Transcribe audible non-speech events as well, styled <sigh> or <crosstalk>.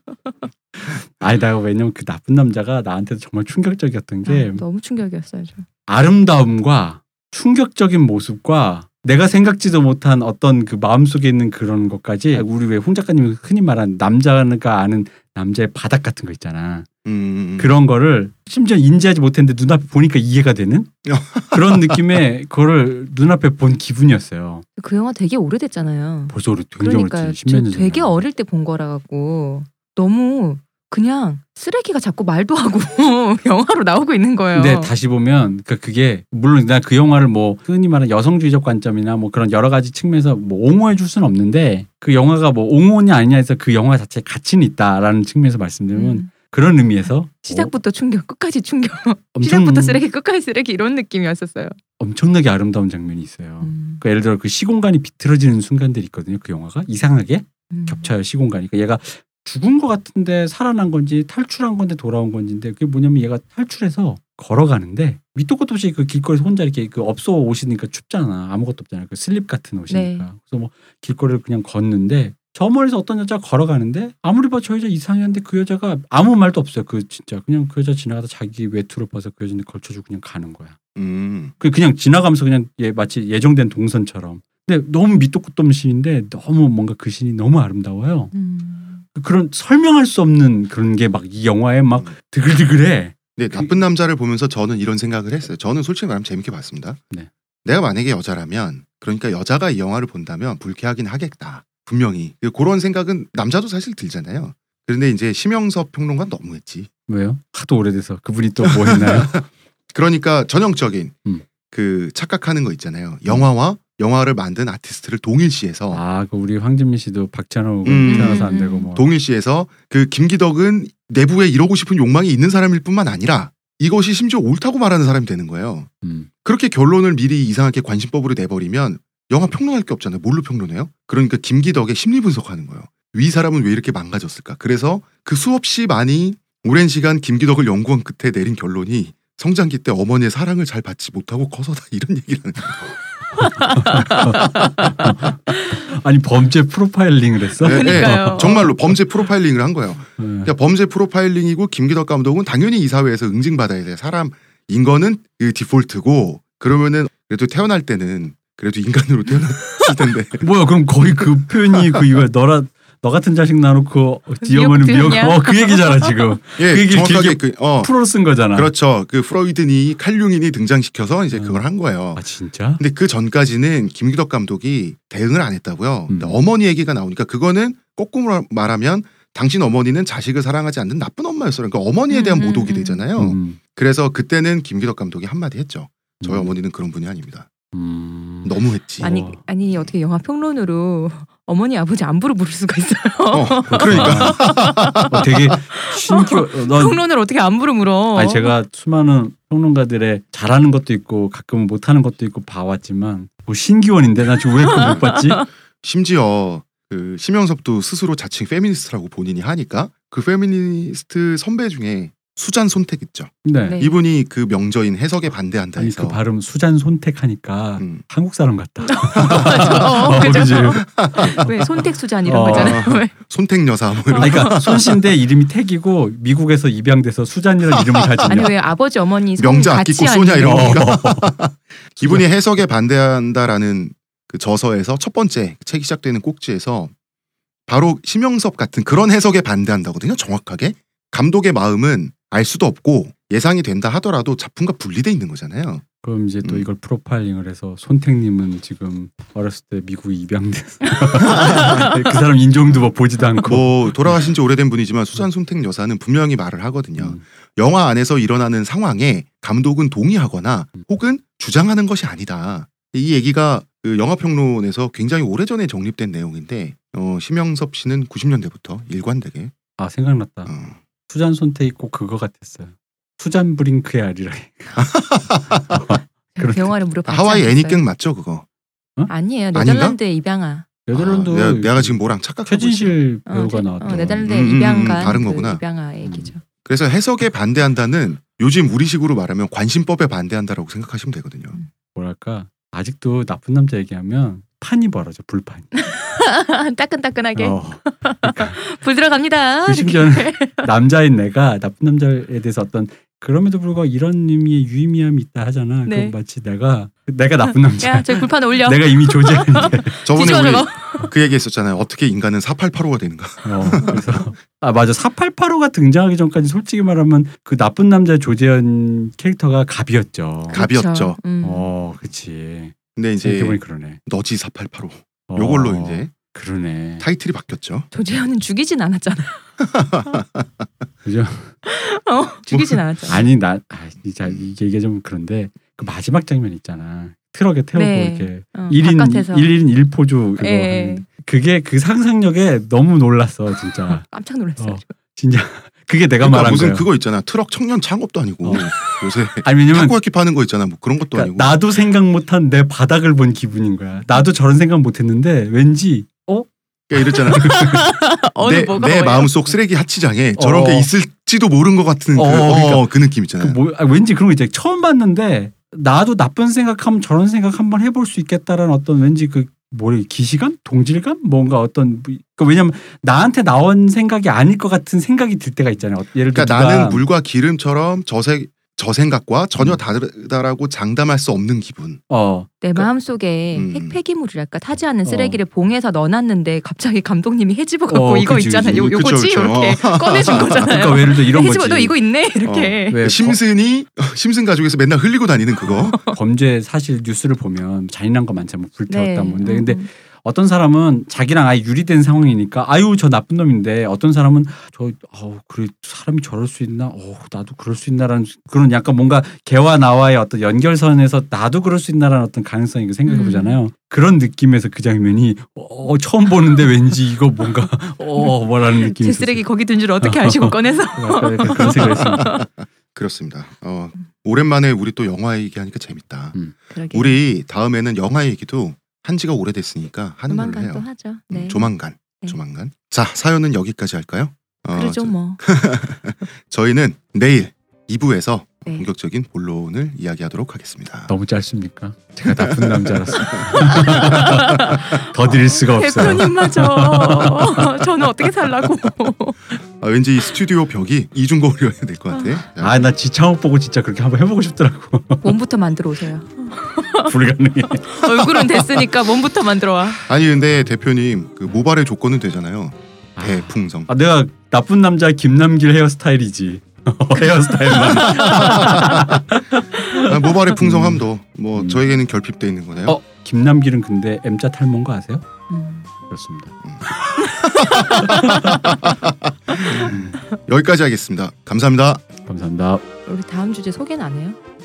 아니 내가 왜냐면 그 나쁜 남자가 나한테도 정말 충격적이었던 게 아, 너무 충격이었어요. 저. 아름다움과 충격적인 모습과 내가 생각지도 못한 어떤 그 마음속에 있는 그런 것까지 우리 왜 홍 작가님이 흔히 말하는 남자가 아는 남자의 바닥 같은 거 있잖아. 음, 그런 거를 심지어 인지하지 못했는데 눈앞에 보니까 이해가 되는 그런 느낌의 그거를 눈앞에 본 기분이었어요. 그 영화 되게 오래됐잖아요. 벌써 우리 굉장히 그러니까요. 오래됐지. 십몇 저 년 전에. 되게 어릴 때 본 거라 갖고 너무 그냥 쓰레기가 자꾸 말도 하고 <laughs> 영화로 나오고 있는 거예요. 근데 네, 다시 보면 그 그게 물론 나 그 영화를 뭐 흔히 말하는 여성주의적 관점이나 뭐 그런 여러 가지 측면에서 뭐 옹호해 줄 수는 없는데 그 영화가 뭐 옹호냐 아니냐 해서 그 영화 자체에 가치는 있다라는 측면에서 말씀드리면 음. 그런 의미에서 시작부터 충격, 끝까지 충격. 어, 시작부터 쓰레기, 끝까지 쓰레기 이런 느낌이었었어요. 엄청나게 아름다운 장면이 있어요. 음. 그 예를 들어 그 시공간이 비틀어지는 순간들이 있거든요. 그 영화가 이상하게 음. 겹쳐요 시공간이. 그러니까 얘가 죽은 것 같은데 살아난 건지 탈출한 건데 돌아온 건지인데 그게 뭐냐면 얘가 탈출해서 걸어가는데 밑도 끝도 없이 그 길거리에서 혼자 이렇게 그 업소 옷이니까 춥잖아 아무것도 없잖아 그 슬립 같은 옷이니까 네. 그래서 뭐 길거리를 그냥 걷는데 저 멀리서 어떤 여자가 걸어가는데 아무리 봐도 저 여자 이상한데 그 여자가 아무 말도 없어요 그 진짜 그냥 그 여자 지나가다 자기 외투를 벗어 그 여자한테 걸쳐주고 그냥 가는 거야 음, 그 그냥 지나가면서 그냥 예, 마치 예정된 동선처럼. 근데 너무 밑도 끝도 없는 신인데 너무 뭔가 그 신이 너무 아름다워요. 음. 그런 설명할 수 없는 그런 게 막 이 영화에 막 음. 드글드글해. 네, 나쁜 남자를 보면서 저는 이런 생각을 했어요. 저는 솔직히 말하면 재밌게 봤습니다. 네. 내가 만약에 여자라면, 그러니까 여자가 이 영화를 본다면 불쾌하긴 하겠다. 분명히. 그런 생각은 남자도 사실 들잖아요. 그런데 이제 심영섭 평론가 너무했지. 왜요? 하도 오래돼서 그분이 또 뭐 <laughs> 했나요? 그러니까 전형적인 음. 그 착각하는 거 있잖아요. 영화와 영화를 만든 아티스트를 동일시해서 아, 그 우리 황진민 씨도 박찬호 음. 태어나서 안 되고 뭐. 동일시에서 그 김기덕은 내부에 이루고 싶은 욕망이 있는 사람일 뿐만 아니라 이것이 심지어 옳다고 말하는 사람이 되는 거예요. 음. 그렇게 결론을 미리 이상하게 관심법으로 내버리면 영화 평론할 게 없잖아요. 뭘로 평론해요? 그러니까 김기덕의 심리 분석하는 거예요. 위 사람은 왜 이렇게 망가졌을까? 그래서 그 수없이 많이 오랜 시간 김기덕을 연구한 끝에 내린 결론이 성장기 때 어머니의 사랑을 잘 받지 못하고 커서다 이런 얘기를 하는 거예요. 아니 범죄 프로파일링을 했어? 네, 네. 그러니까요. 정말로 범죄 프로파일링을 한 거예요. 네. 그러니까 범죄 프로파일링이고 김기덕 감독은 당연히 이사회에서 응징받아야 돼. 사람 인거는 그 디폴트고 그러면은 그래도 태어날 때는 그래도 인간으로 태어났을 텐데 뭐야 그럼 거의 그 표현이 그 이거 너라 너 같은 자식 나놓고 디어머는 미역 미역국이냐? 어그 <laughs> 얘기잖아 지금 예 그 얘기를 정확하게 길게 그어 프로로 쓴 거잖아. 그렇죠 그 프로이드니 칼융인이 등장시켜서 이제 그걸 한 거예요. 아 진짜? 근데 그 전까지는 김기덕 감독이 대응을 안 했다고요. 음. 근데 어머니 얘기가 나오니까 그거는 거꾸로 말하면 당신 어머니는 자식을 사랑하지 않는 나쁜 엄마였어요. 그러니까 어머니에 대한 음, 음, 모독이 음. 되잖아요. 음. 그래서 그때는 김기덕 감독이 한마디 했죠. 저희 음. 어머니는 그런 분이 아닙니다. 음. 뭐 너무했지. 아니 우와. 아니 어떻게 영화 평론으로 <laughs> 어머니 아버지 안부를 물을 수가 있어요? 어, 그러니까 어, 되게 <laughs> 신기해. 어, 난- 평론을 어떻게 안부를 물어? 아니 <laughs> 제가 수많은 평론가들의 잘하는 것도 있고 가끔은 못하는 것도 있고 봐왔지만 뭐 신기원인데 나 지금 왜 그걸 못 봤지? 심지어 그 심영섭도 스스로 자칭 페미니스트라고 본인이 하니까 그 페미니스트 선배 중에 수잔 손택 있죠. 네. <laughs> 네. 이분이 그 명저인 해석에 반대한다 아니 해서 그 발음 수잔 손택하니까 음. 한국 사람 같다. <laughs> 어, 그죠? 그지? 왜 손택수잔 이런 어. 거잖아요. 왜? 손택 여사 뭐 이런 아니, 그러니까 손씨인데 이이름이 택이고 미국에서 입양돼서 수잔이라는 <laughs> 이름을 아니 가지냐? 왜 아버지 어머니 성 명자 같이 아끼고 쏘냐 이런 어. 거니까 <laughs> 이분이 해석에 반대한다라는 그 저서에서 첫 번째 책이 시작되는 꼭지에서 바로 심영섭 같은 그런 해석에 반대한다거든요. 정확하게 감독의 마음은 알 수도 없고 예상이 된다 하더라도 작품과 분리돼 있는 거잖아요. 그럼 이제 또 음. 이걸 프로파일링을 해서 손택님은 지금 어렸을 때 미국 <laughs> 입양돼서 그 사람 인종도 뭐 보지도 않고. 뭐 돌아가신 네. 지 오래된 분이지만 수잔 손택 여사는 분명히 말을 하거든요. 음. 영화 안에서 일어나는 상황에 감독은 동의하거나 혹은 주장하는 것이 아니다. 이 얘기가 그 영화평론에서 굉장히 오래전에 정립된 내용인데 어, 심영섭 씨는 90년대부터 일관되게 아 생각났다. 어, 수잔 손태이 꼭 그거 같았어요. 수잔 브링크의 아리랑. 그렇- 네, 영화를 아, 물어봤어요. 하와이 애니깽 맞죠 그거? 아니에요. 아닌가? 네덜란드의 입양아. 네덜란드 아, 내가, 내가 지금 뭐랑 착각하고 있어. 최진실 어, 배우가 제- 나왔던. 어, 네덜란드의 음, 음, 음, 입양간 다른 그 거구나. 음. 입양아 얘기죠. <laughs> 그래서 해석에 반대한다는 요즘 우리식으로 말하면 관심법에 반대한다라고 생각하시면 되거든요. 음. 뭐랄까 아직도 나쁜 남자 얘기하면 판이 벌어져 불판. 따끈따끈하게 어. 그러니까 불 들어갑니다. 의심전 남자인 내가 나쁜 남자에 대해서 어떤 그럼에도 불구하고 이런 의미의 유의미함이 있다 하잖아. 네. 그건 마치 내가 내가 <laughs> 나쁜 남자. <laughs> 야, 저기 불판 올려. 내가 이미 <laughs> 조제했는데. 저번에 뒤집어 우리 저거. 그 얘기했었잖아요. 어떻게 인간은 4885가 되는가? 어, 그래서 아 맞아 4885가 등장하기 전까지 솔직히 말하면 그 나쁜 남자 조재현 캐릭터가 갑이었죠. 갑이었죠. 음. 어, 그렇지. 근데 이제 생각해보니 그러네. 너지 4885 어, 요걸로 이제 그러네. 타이틀이 바뀌었죠. 조재현은 죽이진 않았잖아. 그죠? 어, 죽이진 않았잖아. 아니 나 아, 진짜 이게 이게 좀 그런데 그 마지막 장면 있잖아. 트럭에 태우고 네. 이렇게 어, 일인 바깥에서 1인 1포조 그거 예. 하는. 그게 그 상상력에 너무 놀랐어, 진짜. 깜짝 놀랐어요. 어. 진짜 그게 내가 그러니까 말한 무슨 거예요. 그거 있잖아. 트럭 청년 창업도 아니고 어. 요새 아니 <laughs> 왜냐면 타코야끼 파는 거 있잖아. 뭐 그런 것도 그러니까 <laughs> 아니고. 나도 생각 못한 내 바닥을 본 기분인 거야. 나도 저런 생각 못했는데 왠지 그러니까 <laughs> 이랬잖아. 어느 내, 뭐가 내 어디가- 마음속 쓰레기 하치장에 저런 어. 게 있을지도 모른 것 같은 어, 그, 어, 그러니까 어. 그 느낌 그 있잖아요. 뭐, 아, 왠지 그런 거 있잖아. 처음 봤는데 나도 나쁜 생각하면 저런 생각 한번 해볼 수 있겠다라는 어떤 왠지 그 뭐래 기시감, 동질감, 뭔가 어떤 그 왜냐면 나한테 나온 생각이 아닐 것 같은 생각이 들 때가 있잖아요. 예를 그러니까 들어 누가 음. 나는 물과 기름처럼 저색 저 생각과 전혀 다르다라고 장담할 수 없는 기분. 어 내 마음 속에 음. 핵 폐기물이랄까 타지 않는 어. 쓰레기를 봉에서 넣어놨는데 갑자기 감독님이 해집어 갖고 어, 이거 그치, 있잖아. 그치. 요 요거지 그쵸, 그쵸. 이렇게 <laughs> 꺼내준 거잖아요. 그러니까 예를 들어 이런 거지. 해집어 뭐 너 이거 있네 이렇게. 왜 심슨이 <laughs> 심슨 가족에서 맨날 흘리고 다니는 <laughs> 그거. 범- 범죄 사실 뉴스를 보면 잔인한 거 많잖아. 뭐 불태웠다 뭐 근데 근데 네. 음. 어떤 사람은 자기랑 아예 유리된 상황이니까 아유 저 나쁜 놈인데 어떤 사람은 저 아우 그래 사람이 저럴 수 있나 어 나도 그럴 수 있나라는 그런 약간 뭔가 개와 나와의 어떤 연결선에서 나도 그럴 수 있나라는 어떤 가능성이 있고 생각해 음. 보잖아요 그런 느낌에서 그 장면이 어 어, 처음 보는데 왠지 이거 뭔가 어 뭐라는 느낌이 제 있었어요. 쓰레기 거기 둔 줄 어떻게 아시고 <laughs> 꺼내서. 약간 약간 그런 생각했습니다. 그렇습니다. 어, 오랜만에 우리 또 영화 얘기하니까 재밌다. 음. 그러게. 우리 다음에는 영화 얘기도 한 지가 오래됐으니까 하는 걸로 조만간 해요. 음, 또 하죠. 네. 조만간. 네. 조만간. 자, 사연은 여기까지 할까요? 어, 그러죠 저- 뭐. 저희는 내일 2부에서 네. 본격적인 본론을 이야기하도록 하겠습니다. 너무 짧습니까? 제가 나쁜 <laughs> 남자라서 더 드릴 수가 없어요. 네, <laughs> 대표님마저 저는 어떻게 살라고. 아, 왠지 이 스튜디오 벽이 이중 거울이어야 될 것 같아. 자, 아 나 지창욱 보고 진짜 그렇게 한번 해보고 싶더라고 몸부터 만들어 오세요. 불가능해. 얼굴은 됐으니까 몸부터 만들어 와. 아니 근데 대표님 그 모발의 조건은 되잖아요. 대풍성. 아 내가 나쁜 남자 김남길 <laughs> 헤어스타일이지 헤어스타일만 아, 모발의 풍성함도 뭐 저에게는 결핍돼 있는 거네요. 어 김남길은 근데 M자 탈모인 거 아세요? 음. 그렇습니다 여기까지 하겠습니다. 감사합니다. 감사합니다 <laughs> 우리 다음 주제 소개는 안 해요?